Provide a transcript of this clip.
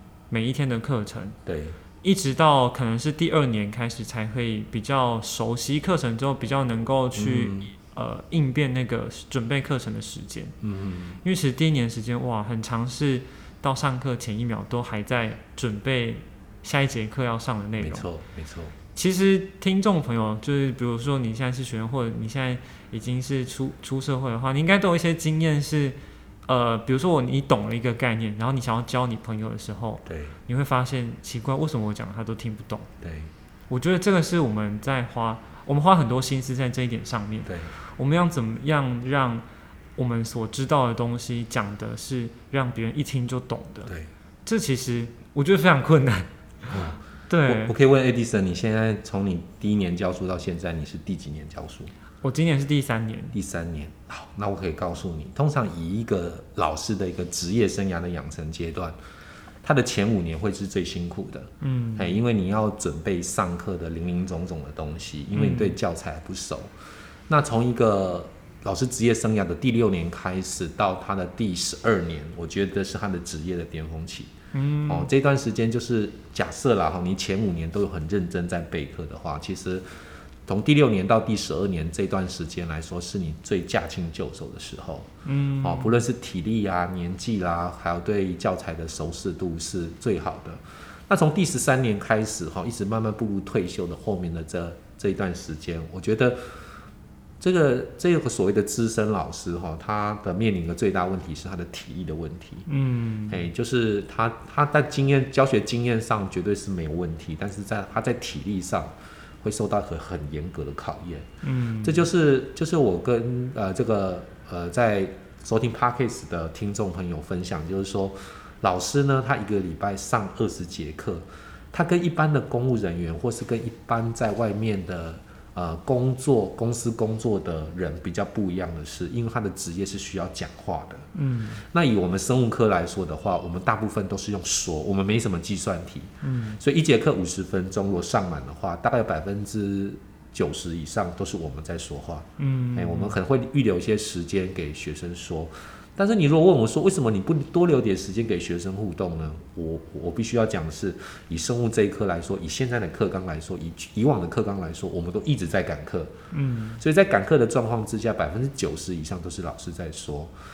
每一天的课程，对，一直到可能是第二年开始才会比较熟悉课程之后，比较能够去、嗯呃应变那个准备课程的时间。嗯，因为其实第一年时间哇，很长，是到上课前一秒都还在准备下一节课要上的内容。没错，没错，其实听众朋友，就是比如说你现在是学生，或者你现在已经是出出社会的话，你应该都有一些经验是，呃，比如说我你懂了一个概念，然后你想要教你朋友的时候，对，你会发现奇怪，为什么我讲他都听不懂？对，我觉得这个是我们在花，我们花很多心思在这一点上面。对，我们要怎么样让我们所知道的东西讲的是让别人一听就懂的？对。这其实我觉得非常困难。嗯 对我我可以问 Edison，你现在从你第一年教书到现在，你是第几年教书？我今年是第三年，第三年。好，那我可以告诉你，通常以一个老师的一个职业生涯的养成阶段，他的前五年会是最辛苦的。嗯，哎，因为你要准备上课的零零总总的东西，因为你对教材不熟。那从一个老师职业生涯的第六年开始到他的第十二年，我觉得是他的职业的巅峰期。嗯，哦，这段时间就是假设啦哈，你前五年都有很认真在备课的话，其实从第六年到第十二年这段时间来说，是你最驾轻就熟的时候。嗯，哦，不论是体力啊、年纪啦，还有对教材的熟识度是最好的。那从第十三年开始哈，一直慢慢步入退休的后面的这这一段时间，我觉得这个这个所谓的资深老师哈，他的面临的最大问题是他的体力的问题。嗯，哎，就是他他在经验教学经验上绝对是没有问题，但是在他在体力上会受到很很严格的考验。嗯，这就是就是我跟呃这个呃在收听 Parkes 的听众朋友分享，就是说老师呢，他一个礼拜上二十节课，他跟一般的公务人员或是跟一般在外面的呃工作公司工作的人比较不一样的是，因为他的职业是需要讲话的。嗯，那以我们生物科来说的话，我们大部分都是用说，我们没什么计算题，嗯，所以一节课五十分钟，如果上满的话，大概有百分之九十以上都是我们在说话。嗯，哎、我们可能会预留一些时间给学生说，但是你如果问我说，为什么你不多留点时间给学生互动呢？我我必须要讲的是，以生物这一科来说，以现在的课纲来说，以以往的课纲来说，我们都一直在赶课，嗯，所以在赶课的状况之下，百分之九十以上都是老师在说。